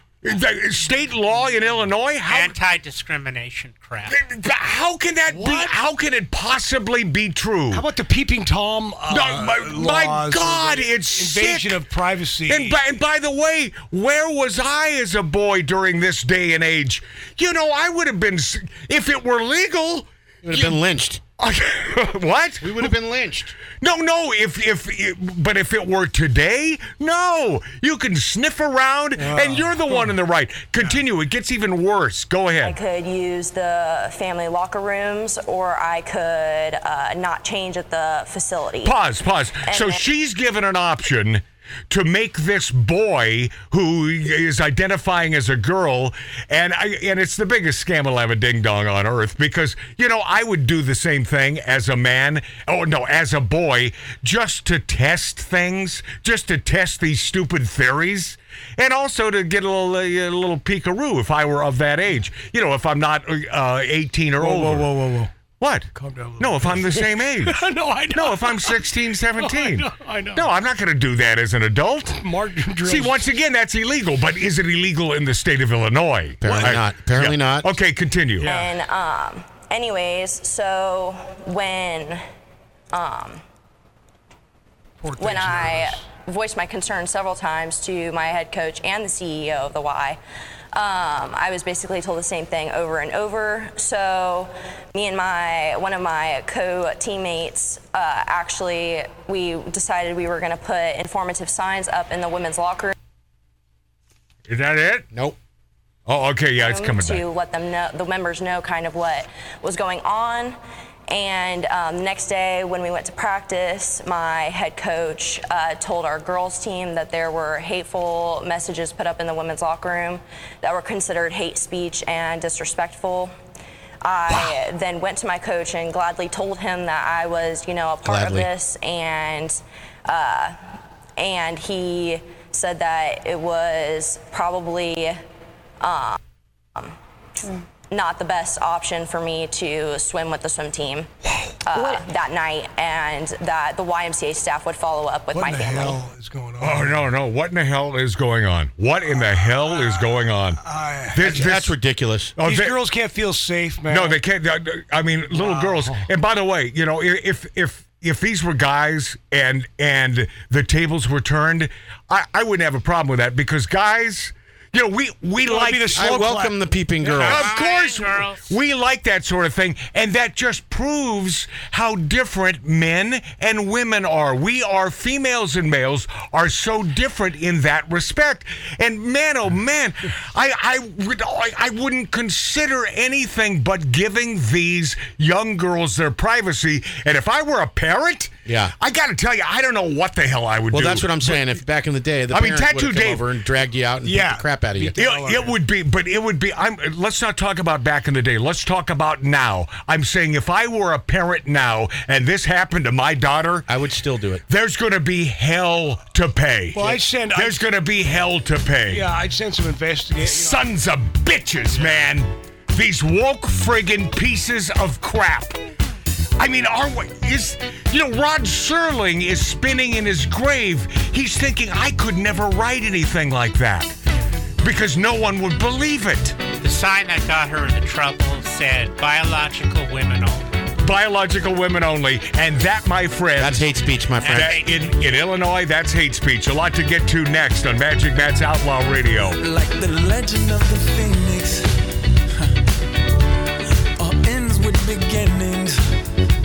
Is that- is state law in Illinois? How, Anti-discrimination crap. how can that be? What? How can it possibly be true? How about the peeping tom? Uh, No, my- my laws, God, the it's invasion sick. of privacy. And by, and by the way, where was I as a boy during this day and age? You know, I would have been s- if it were legal. We would have been lynched. what? We would have been lynched. No, no. If if but if it were today, no. You can sniff around, and you're the one in the right. Continue. It gets even worse. Go I ahead. could use the family locker rooms, or I could uh, not change at the facility. Pause. Pause. So she's given an option to make this boy who is identifying as a girl, and I, and it's the biggest scam ding dong on earth because you know I would do the same thing as a man. Oh no, as a boy, just to test things, just to test these stupid theories. and also to get a little a little peekaroo if I were of that age. You know, if I'm not uh, 18 or whoa, older. whoa, whoa, whoa, whoa. What? Calm down a little no, if I'm the same age. no, Oh, I know. No, Oh, if I'm 16, 17. know, I know. No, I'm not going to do that as an adult. Mark drills. See, once again, that's illegal, but is it illegal in the state of Illinois? Apparently I- not. Apparently Yeah. not. Okay, continue. Uh, And um, anyways, so when um, Poor thing's when I nervous. voiced my concern several times to my head coach and the CEO of the Y. Um, I was basically told the same thing over and over. So, me and my one of my co-teammates uh, actually we decided we were going to put informative signs up in the women's locker room Is that it? Nope. Oh, okay. Yeah, it's room coming to back. let them know the members know kind of what was going on. And um, next day, when we went to practice, my head coach uh, told our girls' team that there were hateful messages put up in the women's locker room that were considered hate speech and disrespectful. I then went to my coach and gladly told him that I was, you know, a part Gladly. of this, and uh, and he said that it was probably um, not the best option for me to swim with the swim team uh, that night, and that the YMCA staff would follow up with What my in the family. hell is going on? Oh no, no! What in the hell is going on? What in the hell is going on? Uh, This- this- That's ridiculous. oh, These thi- girls can't feel safe, man. No, they can't. uh, I mean, little girls. And by the way, you know, i- if if if these were guys and and the tables were turned, I, I wouldn't have a problem with that because guys, you know, we we Well, like it'd be the slow I Slow clap. welcome the peeping girl. Of course, Fine, girls. we like that sort of thing, and that just proves how different men and women are. We are females and males are so different in that respect. And man, oh man, I I would I, I wouldn't consider anything but giving these young girls their privacy. And if I were a parent, Yeah. I got to tell you, I don't know what the hell I would Well, do. that's what I'm saying. If back in the day, the I mean, parents would Tattoo have come Dave- over and dragged you out and Yeah. beat the crap out of you. It, it would be, but it would be. I'm. Let's not talk about back in the day. Let's talk about now. I'm saying if I were a parent now and this happened to my daughter, I would still do it. there's going to be hell to pay. Well, I send- There's going to be hell to pay. Yeah, I'd send some investigators. Sons of bitches, man. These woke friggin' pieces of crap. I mean, our is you know Rod Serling is spinning in his grave. He's thinking I could never write anything like that because no one would believe it. The sign that got her into trouble said biological women only. Biological women only, and that, my friend, That's hate speech, my friend. that- in in Illinois, that's hate speech. A lot to get to next on Magic Matt's Outlaw Radio. like the legend of the phoenix. huh. All ends with beginnings.